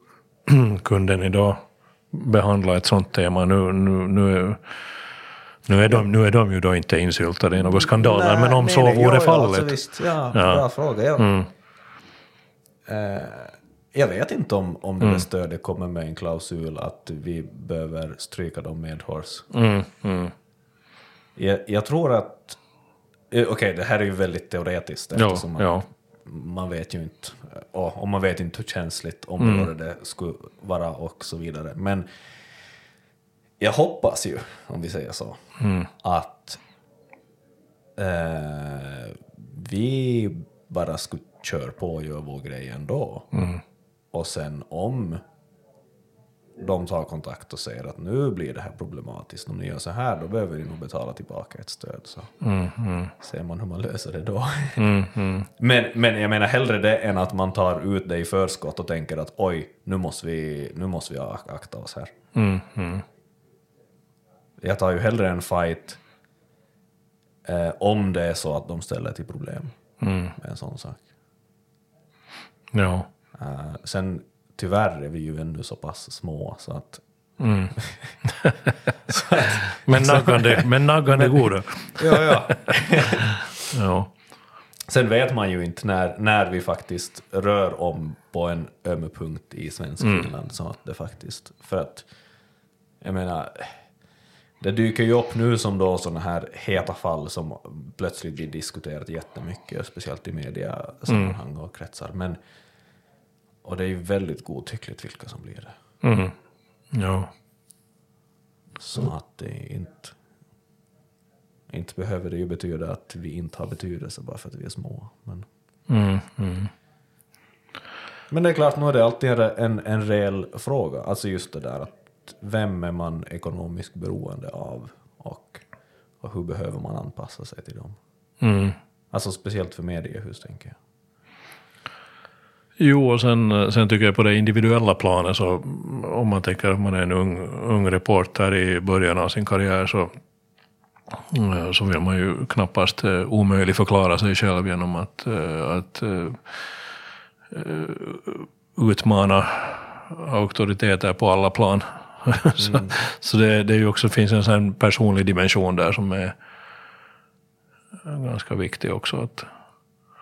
kunde ni då behandla ett sånt tema. Nu, nu, nu, nu, är de, nu är de ju då inte insyltade i några skandaler, men om nej, så nej, vore jo, fallet. Alltså visst, ja, ja. Bra fråga. Ja. Mm. Uh, jag vet inte om, om det mm. stödet kommer med en klausul att vi behöver stryka dem medhårs. Mm, mm. Jag, jag tror att... Eh, okej, okay, det här är ju väldigt teoretiskt eftersom ja, ja. man vet ju inte, och, och man vet inte hur känsligt område mm. det skulle vara och så vidare. Men jag hoppas ju, om vi säger så, mm. att eh, vi bara skulle köra på och göra vår grej ändå. Mm. Och sen om de tar kontakt och säger att nu blir det här problematiskt, om ni gör så här då behöver ni nog betala tillbaka ett stöd. Så mm, mm. ser man hur man löser det då. Mm, mm, men, men jag menar hellre det än att man tar ut det i förskott och tänker att oj, nu måste vi, nu måste vi akta oss här. Mm, mm. Jag tar ju hellre en fight eh, om det är så att de ställer till problem med en sån sak. Ja. Uh, sen tyvärr är vi ju ännu så pass små så att... Mm. så att men naggande, men naggande goda. ja, ja. ja. Sen vet man ju inte när, när vi faktiskt rör om på en öm punkt i svensk mm. Finland. Så att det faktiskt, för att, jag menar, det dyker ju upp nu som då sådana här heta fall som plötsligt blir diskuterat jättemycket, speciellt i mediasammanhang och kretsar. Men och det är ju väldigt godtyckligt vilka som blir det. Mm. Ja. Så att det inte... Inte behöver det ju betyda att vi inte har betydelse bara för att vi är små. Men, mm, mm. men det är klart, nu är det alltid en, en reell fråga. Alltså just det där att vem är man ekonomiskt beroende av och, och hur behöver man anpassa sig till dem? Mm. Alltså speciellt för mediehus tänker jag. Jo, och sen, sen tycker jag på det individuella planet så om man tänker att man är en ung, ung reporter i början av sin karriär så, så vill man ju knappast eh, omöjligt förklara sig själv genom att, eh, att utmana auktoriteter på alla plan. så så det, det är också, finns en sån personlig dimension där som är ganska viktig också att,